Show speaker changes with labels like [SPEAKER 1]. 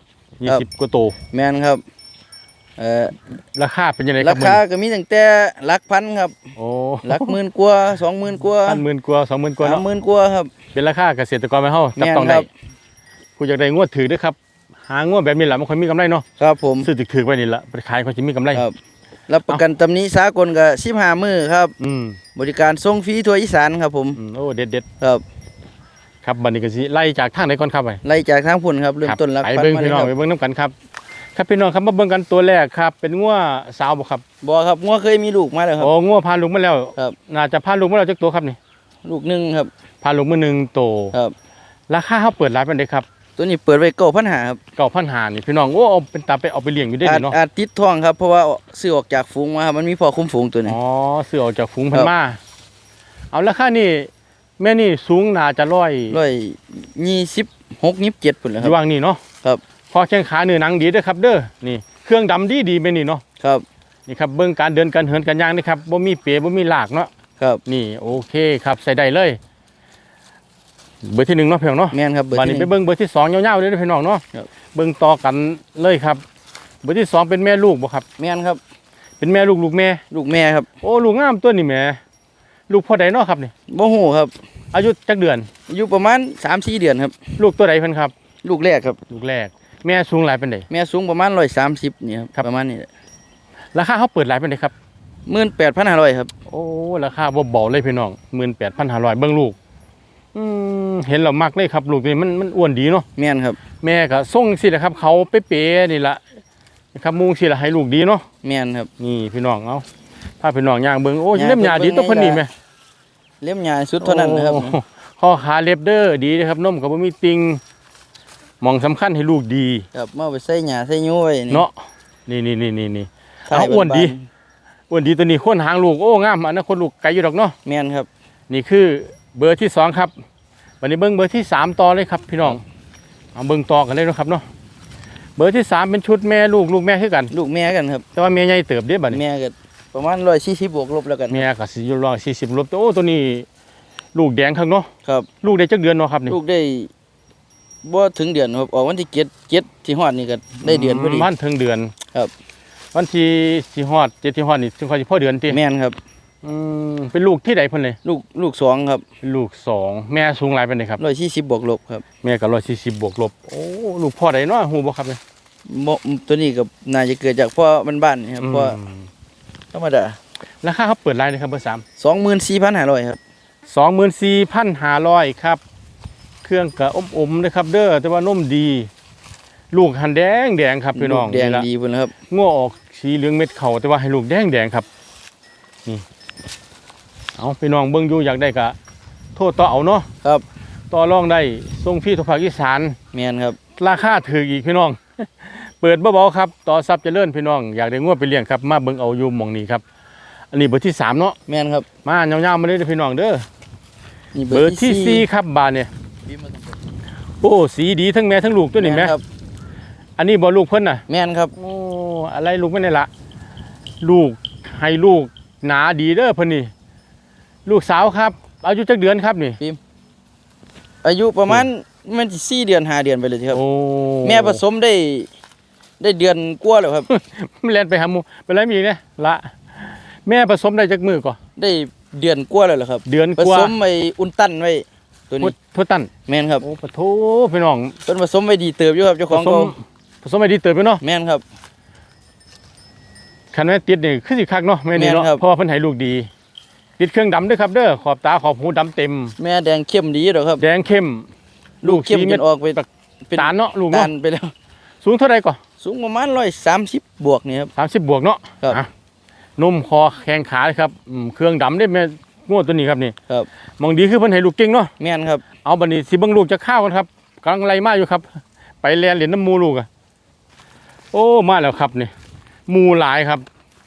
[SPEAKER 1] ยี่
[SPEAKER 2] ครับ
[SPEAKER 1] สิบกว่าโตว
[SPEAKER 2] แม่นครับเอ่อ
[SPEAKER 1] ราคาเป็นยังไงค
[SPEAKER 2] รา
[SPEAKER 1] รับ
[SPEAKER 2] คาก็มีตั้งแต่หลักพันครับ
[SPEAKER 1] โอ้
[SPEAKER 2] หลักหมื่นกว่าสองหมื่นกว่า
[SPEAKER 1] พันหมื่นกว่าสองหมื่นกว่า
[SPEAKER 2] สาม
[SPEAKER 1] เนาะ
[SPEAKER 2] หมื่นกว่าครับ
[SPEAKER 1] เป็นราคาเกษตรกรไปเฮาจับ
[SPEAKER 2] แม่น
[SPEAKER 1] ต้องได้
[SPEAKER 2] ครับ
[SPEAKER 1] ผู้อยากได้งวดถือเด้วยครับ หางวดแบบนี้แหละมันค่อยมีกำไรเนาะ
[SPEAKER 2] ครับผม
[SPEAKER 1] ซื้อถือๆไว้นี่ละไปขายเขาจะมีกำไร
[SPEAKER 2] ครับ รับประกันตำหนี้สากลก็15มื้อครับ
[SPEAKER 1] อืม
[SPEAKER 2] บริการส่งฟรีทั่วอีสานครับผม
[SPEAKER 1] อืมโอ้เด็ดเด็ด
[SPEAKER 2] ครับ
[SPEAKER 1] ๆครับบันนี้ก็สิไล่จากทางไหนก่อนครับไป
[SPEAKER 2] ไล่จากทางพุ่นครับเริ่ม
[SPEAKER 1] ครับ
[SPEAKER 2] ต้นหลัก
[SPEAKER 1] ไป
[SPEAKER 2] พัน
[SPEAKER 1] เบิ้ง
[SPEAKER 2] มาเล
[SPEAKER 1] พี่
[SPEAKER 2] ย
[SPEAKER 1] น้
[SPEAKER 2] ค
[SPEAKER 1] อง
[SPEAKER 2] รับ
[SPEAKER 1] ไปเบิ้งน้ำกันครับ ครับพี่น้องครับมาเบิ้งกันตัวแรกครับ เป็นงัวสาวบ่ครับ
[SPEAKER 2] บ่ครับงัวเคยมีลูกมาแล้วครับ
[SPEAKER 1] โอ้งัวพาลูกมาแล้ว
[SPEAKER 2] ครับ
[SPEAKER 1] น่าจะพาลูกมาแล้วจักตัวครับนี่
[SPEAKER 2] ลูกหนึงครับ
[SPEAKER 1] พาลูกมาหนึ่งโตว
[SPEAKER 2] ครับ
[SPEAKER 1] ราคาเขาเปิดร้านเป็นไดครับ
[SPEAKER 2] ตัวนี้เปิดไว้9,500ครับ
[SPEAKER 1] เก่าพันหานี่พี่น้องโอ้เอาเป็นตาไปเอาไปเลี้ยงอยู่ได้
[SPEAKER 2] อาจ
[SPEAKER 1] ดีเนาะ
[SPEAKER 2] อาจติดท้องครับเพราะว่าซื้อออกจากฝูงมาครับมันมีพอคุ้มฝูงตัวนี้
[SPEAKER 1] อ๋อซื้อออกจากฝูงพัน
[SPEAKER 2] ครับ
[SPEAKER 1] มาเอาราคานี่แม่นี่สูงน่าจะร้อย
[SPEAKER 2] ร้อยยี่สิบหกยี่สิบเจ็ดปุ่นแหล้ว
[SPEAKER 1] อ
[SPEAKER 2] ครั
[SPEAKER 1] ยู่
[SPEAKER 2] บ
[SPEAKER 1] ว่างนี่เนาะ
[SPEAKER 2] ครับ
[SPEAKER 1] พอแข้งขาเนื้อหนังดีเด้อครับ เด้อนี่เครื่องดำดีดีๆแม่นี่เนาะ
[SPEAKER 2] ครับ
[SPEAKER 1] นี่ครับเบิ่งการเดินการเหินการย่างนี่ครับบ่มีเปรบ่มีลากเนาะ
[SPEAKER 2] ครับ
[SPEAKER 1] นี่โอเคครับใส่ได้เลย เบอร์ที่หนึ่งเนาะพี่น้องเนาะ
[SPEAKER 2] แม่นครับเบอร์
[SPEAKER 1] บัด
[SPEAKER 2] ที่
[SPEAKER 1] นี้
[SPEAKER 2] ห
[SPEAKER 1] ไป
[SPEAKER 2] นึ่ง
[SPEAKER 1] เบิ่งเบอร์ที่สองยาวๆเลยเด้อพี่น้องเนาะ
[SPEAKER 2] ครับ
[SPEAKER 1] เบิ่งต่อกันเลยครับ เบอร์ที่สองเป็นแม่ลูกบ่ครับ
[SPEAKER 2] แม่นครับ
[SPEAKER 1] เป็นแม่ลูกลูกแม่
[SPEAKER 2] ลูกแม่ครับ
[SPEAKER 1] โอ้ลูกงามตัวนี่แหม่ลูกพ่อใดเนาะครับนี่
[SPEAKER 2] โมโหครับ
[SPEAKER 1] อายุจักเดือน
[SPEAKER 2] อายุประมาณสามสี่เดือนครับ
[SPEAKER 1] ลูกตัวใดเพิ่นครับ
[SPEAKER 2] ลูกแรกครับ
[SPEAKER 1] ลูกแรก แม่สูงหลายเป็นได
[SPEAKER 2] แม่สูงประมาณร้อยสามสิบนี่
[SPEAKER 1] ครั
[SPEAKER 2] ครับ บประมาณนี้
[SPEAKER 1] ราคาเขาเปิดหลายเป็นไดครับ
[SPEAKER 2] หมื่นแปดพันห้าร้อยครับ
[SPEAKER 1] โอ้ราคาบ่เบาเลยพี่น้อง18,500เบิ่งลูก อืมเห็นแล้วมักเลยครับลูกนี่มันมันอ้วนดีเนาะ
[SPEAKER 2] แม่นครับ
[SPEAKER 1] แม่ก็ส่งสิแหละครับ เขาเป๊ะๆนี่ละนะครับมุงสิละให้ลูกดีเนาะ
[SPEAKER 2] แม่นครับ
[SPEAKER 1] นี่พี่น้องเอาถ้าพี่น้องย่างเบิ่งโอ้ย
[SPEAKER 2] ย่าง
[SPEAKER 1] เล่มหยาดี
[SPEAKER 2] เบิ่ง
[SPEAKER 1] ตัวเพิ่นนี่แม่
[SPEAKER 2] เลี้ยมใหญ่สุดเท่านั้นนะครับ
[SPEAKER 1] โอ้ข้อขาเล็บเด้อดีนะครับนมก็บ่มีติงหมองสำคัญให้ลูกดี
[SPEAKER 2] ครับมาเอาไปใส่หญ้าใส่ยุ้ย
[SPEAKER 1] เนาะนี่นี่นี่นี่นี่
[SPEAKER 2] ถ่ย
[SPEAKER 1] เอาอ้วนดี
[SPEAKER 2] บา
[SPEAKER 1] อ้วนดีตัวนี้โคนหางลูกโอ้งามอันนั้นคนลูกไกลอยู่ดอกเนาะ
[SPEAKER 2] ๆแม่นครับ
[SPEAKER 1] นี่คือ เบอร์ที่สองครับวันนี้เบิ้งเบอร์ที่สามต่อเลยครับ พี่น้องเอาเบิ้งต่อกันเลยเนาะครับเนาะเบอร์ที่สามเป็นชุดแม่ลูกลูกแม่คือกัน
[SPEAKER 2] ลูกแม่กันครับ
[SPEAKER 1] แต่ว่าแม่ใหญ่เติบเด้บัดนี้
[SPEAKER 2] แม่ก็ประมาณร้อยสี่สิบบวกลบแล้วกัน
[SPEAKER 1] แม่ก็สิอยู่ร้อยสี่สิบลบแต่โอ้ตัวนี้ ลูกแดงข้างเนาะ
[SPEAKER 2] ครับ
[SPEAKER 1] ลูกได้จักเดือนเนาะครับนี่
[SPEAKER 2] ลูกได้บ่ถึงเดือนครับออกวันที่เจ็ดเจ็ดที่ฮอดนี่ก็ได้เดือนพอดี
[SPEAKER 1] วันถึงเดือน
[SPEAKER 2] ครับ
[SPEAKER 1] วันที่สิฮอดเจ็ดที่ฮอดนี่ถึงค่อยสิพอเดือนติ
[SPEAKER 2] แม่นครับ
[SPEAKER 1] อืมเป็นลูกที่ใดเพิ่นเลย
[SPEAKER 2] ลูกลูกสองครับ
[SPEAKER 1] เป็นลูกสองแม่สูงหลายเป็นไดครับ
[SPEAKER 2] ร้อยสี่สิบบวกลบครับ
[SPEAKER 1] แม่ก็ร้อยสี่สิบบวกลบโอ้ลูกพ่อใดเนาะฮู้บ่ครับเนี่ย
[SPEAKER 2] บ่ตัวนี้กับน่าจะเกิดจากพ่อบ้านๆนี่ครับพ่อ
[SPEAKER 1] อืม
[SPEAKER 2] ธรรมดา
[SPEAKER 1] ราคาเขาเปิดไลน์นะครับเบอร์สาม
[SPEAKER 2] สองหมื่นสี่พันห้าร้อยครับ
[SPEAKER 1] สองหมื่นสี่พันห้าร้อยครับ เครื่องกระอมอมๆนะครับ เด้อแต่ว่านุ่มดี ลูกหันแดงแดงครับพี่น้อง
[SPEAKER 2] ลูกแดง
[SPEAKER 1] นี่ละ
[SPEAKER 2] ดีพุ่นแล้วครับ
[SPEAKER 1] ง้อออกสีเหลืองเม็ดเขาแต่ว่าให้ลูกแดงแดงครับนี่ เอาพี่น้องเบิ่งอยู่อยากได้กะโทษต่อเอาเนาะ
[SPEAKER 2] ครับ
[SPEAKER 1] ต่อรองได้ส่งพี่ทุกภาคอีสาน
[SPEAKER 2] แม่นครับ
[SPEAKER 1] ราคาถืออีกพี่น้อง เปิดเบาๆครับ ต่อซับเจริญพี่น้อง อยากได้งวดไปเลี้ยงครับ มาเบิ่งเอาอยู่หมองนี้ครับ อันนี้เบอร์ที่สามเนาะ
[SPEAKER 2] แม่นครับ
[SPEAKER 1] มาเงาๆมาเลยเด้อพี่น้องเด้อ
[SPEAKER 2] นี่
[SPEAKER 1] เบอร์ที่สี่ครับบานเนี่ย
[SPEAKER 2] พี่มาตรง
[SPEAKER 1] โอ้สีดีทั้งแม่ทั้งลูกตัวนี้แม่
[SPEAKER 2] แม่นครับ
[SPEAKER 1] อันนี้บอลูกเพิ่นน่ะ
[SPEAKER 2] แม่นครับ
[SPEAKER 1] โอ้อะไรลูกไม่ได้ละลูกให้ลูกหนาดีเด้อเพิ่นนี่ ลูกสาวครับ อายุจักเดือนครับนี่
[SPEAKER 2] อายุประมาณมันสิสี่เดือนห้าเดือนไปเลยครับ
[SPEAKER 1] โอ้
[SPEAKER 2] แม่ผสมได้ได้เดือนกว่าแล้วครับ
[SPEAKER 1] แล่นไปหาหมูเป็นไรมีเนี่ยละแม่ผสมได้จักมือก่อน
[SPEAKER 2] ได้เดือนกว่าแล้วเหรอครับ
[SPEAKER 1] เดือน
[SPEAKER 2] ผ
[SPEAKER 1] กว่า
[SPEAKER 2] สมไอ้อุนตันไว้ตัว
[SPEAKER 1] พุ
[SPEAKER 2] นี้
[SPEAKER 1] ทพุตัน
[SPEAKER 2] แม่นครับ
[SPEAKER 1] โอ้ปะโถพี่น้อง
[SPEAKER 2] เพิ่นผสมไว้ดีเติบอยู่ครับเจ้า
[SPEAKER 1] ผ
[SPEAKER 2] ของ
[SPEAKER 1] สม
[SPEAKER 2] เขา
[SPEAKER 1] ผสมไปดีเติบไปเนาะ
[SPEAKER 2] แม่นครับ
[SPEAKER 1] คันแม่ติดนี่คือสิคักเนาะแม่นี่เนาะ
[SPEAKER 2] แม่นครับ
[SPEAKER 1] เพราะว่าเพิ่นให้ลูกดี ติดเครื่องดำด้วยครับเด้อขอบตาขอบหูดำเต็ม
[SPEAKER 2] แม่แดงเข้มดีดอกครับ
[SPEAKER 1] แดงเข้ม ลูก
[SPEAKER 2] เข้ม
[SPEAKER 1] สี
[SPEAKER 2] จ
[SPEAKER 1] เม็ด
[SPEAKER 2] นออกไปเป็น
[SPEAKER 1] ตาลเนาะลูก
[SPEAKER 2] ตา
[SPEAKER 1] เนาะ
[SPEAKER 2] ลไปแล้ว
[SPEAKER 1] สูงเท่าไรก่อน
[SPEAKER 2] สูงประมาณ130บวกนี่ครับ
[SPEAKER 1] สามสิบบวกเนาะ
[SPEAKER 2] ครับ
[SPEAKER 1] อะนุ่มคอแข้งขาเลยครับอืมเครื่องดำได้แม่งวดตัวนี้ครับนี่
[SPEAKER 2] ครับ
[SPEAKER 1] มองดีคือเพิ่นให้ลูกเก่งเนาะ
[SPEAKER 2] แม่นครับ
[SPEAKER 1] เอาบัดนี้สิเบิ่งลูกจะข้าวกันครับกำลังไล่มาอยู่ครับ ไปแลนเหรียญน้ำหมูลูกอะโอ้มาแล้วครับนี่หมูหลายครับ